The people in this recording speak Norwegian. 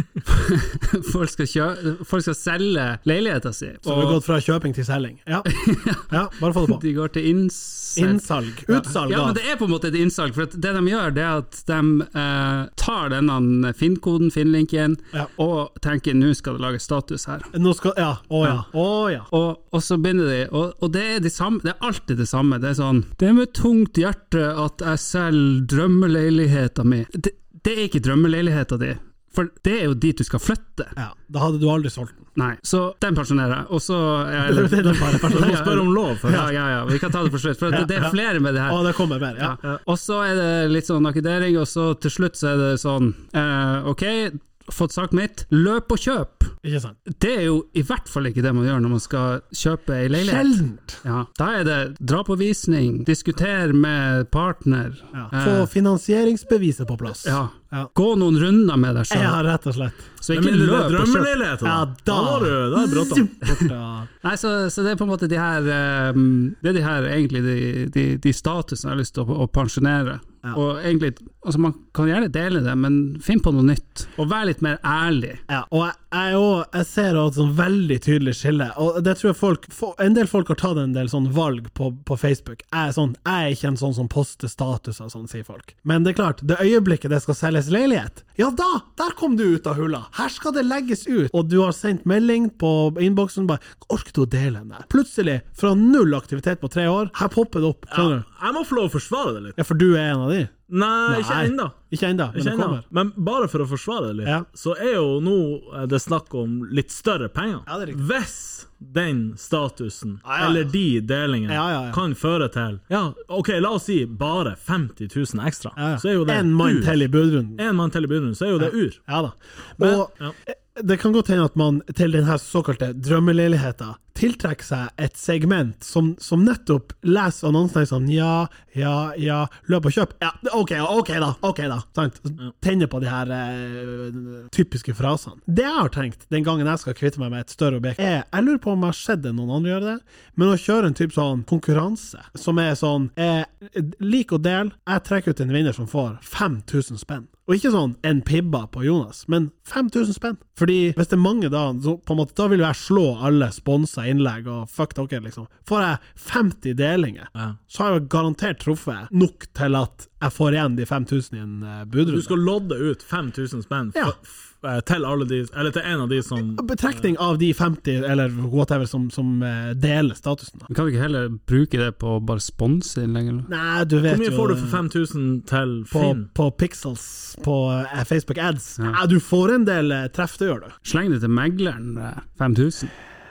Folk skal, kjø folk skal selge leiligheten sin. Så vi har gått fra kjøping til selging. Ja, ja bare få det på. De går til innsalg. Innsalg. Utsalg Ja, men av det er på en måte et innsalg. For at det de gjør, det er at de eh, tar denne Finn-koden, Finn-linken, Ja. og tenker nå skal det lages status her. Nå skal Ja, å ja. Å ja. Og, og så begynner de, og, og det, er de samme, det er alltid det samme. Det er sånn Det er med tungt hjerte at jeg selger drømmeleiligheta mi. Det, det er ikke drømmeleiligheta di, for det er jo dit du skal flytte. Ja, da hadde du aldri solgt den. Nei, så den pensjonerer jeg, og så Det er den bare Du må personen. spørre om lov først. Ja, ja, ja, vi kan ta det på slutt, for det, det er flere med det her. Å, det kommer mer. Ja. Ja. Og så er det litt sånn akkreditering, og så til slutt så er det sånn eh, Ok, fått sagt mitt. Løp og kjøp! Ikke sant? Det er jo i hvert fall ikke det man gjør når man skal kjøpe ei leilighet. Sjeldent! Ja. Da er det dra på visning, diskuter med partner. Ja. Eh, Få finansieringsbeviset på plass. ja. Ja. Gå noen runder med deg sjøl. Ja, rett og slett. Så Men ikke mindre det er løp og kjøp. drømmeleilighet, da. Ja, da har du, da er det bråttom. Borta. Nei, så, så det er på en måte de her eh, Det er de her egentlig de, de, de statusene jeg har lyst til å, å pensjonere. Ja. Og egentlig, altså Man kan gjerne dele det, men finn på noe nytt. Og vær litt mer ærlig. Ja, og jeg, jeg, er også, jeg ser også et sånn veldig tydelig skille, og det tror jeg folk få- En del folk har tatt en del sånn valg på, på Facebook. Jeg er, sånn, jeg er ikke en sånn som poster status og sånn, sier folk. Men det er klart, det øyeblikket det skal selges leilighet, ja da! Der kom du ut av hullet! Her skal det legges ut! Og du har sendt melding på innboksen bare 'Orker du å dele den der?' Plutselig, fra null aktivitet på tre år, her popper det opp. Skjønner du? Jeg må få lov å forsvare det litt. Ja, for du er en av de? Nei, ikke Nei. ennå. Ikke ennå, men Ikke det ennå. kommer. Men bare for å forsvare det litt, Ja. så er jo nå eh, det snakk om litt større penger. Ja, det er riktig. Hvis den statusen, Ja, ja, ja. eller de delingene, Ja, ja, ja. kan føre til Ja, OK, la oss si bare 50 000 ekstra, Ja, ja. så er jo det en mann ur. til i budrunden. En mann til i begynnelsen, så er jo det ur. Ja da. Men- og eh, ja. det kan godt hende at man til denne såkalte drømmeleiligheten tiltrekker seg et segment som, som nettopp leser annonsene sånn ja, ja, ja, løp og kjøp. Ja, OK, ja, ok da, ok da. Sant? Tenner på de her eh, typiske frasene. Det jeg har tenkt den gangen jeg skal kvitte meg med et større objekt, er Jeg lurer på om jeg har sett det noen andre gjøre det, men å kjøre en type sånn konkurranse som er sånn eh, Lik og del, jeg trekker ut en vinner som får 5000 spenn. Og ikke sånn en pibba på Jonas, men 5000 spenn. Fordi hvis det er mange da, så på en måte, da vil jo jeg slå alle sponsa innlegg og fuck dere, liksom. Får jeg 50 delinger, Ja. så har jeg jo garantert truffet nok til at jeg får igjen de 5000 i en eh, Du budrunde. skal lodde ut 5000 spenn Ja. f- f- eh, til alle de Eller til en av de som Betrekning av de 50, eller whatever, som, som eh, deler statusen. da. Men kan du ikke heller bruke det på å bare sponse innlegg? eller noe? Nei, du vet Hvor jo mye får du for 5000 til på, Finn? på pixels på eh, Facebook ads? Ja. Ja, du får en del eh, treff, det gjør du. Sleng det til megleren. eh, 5000.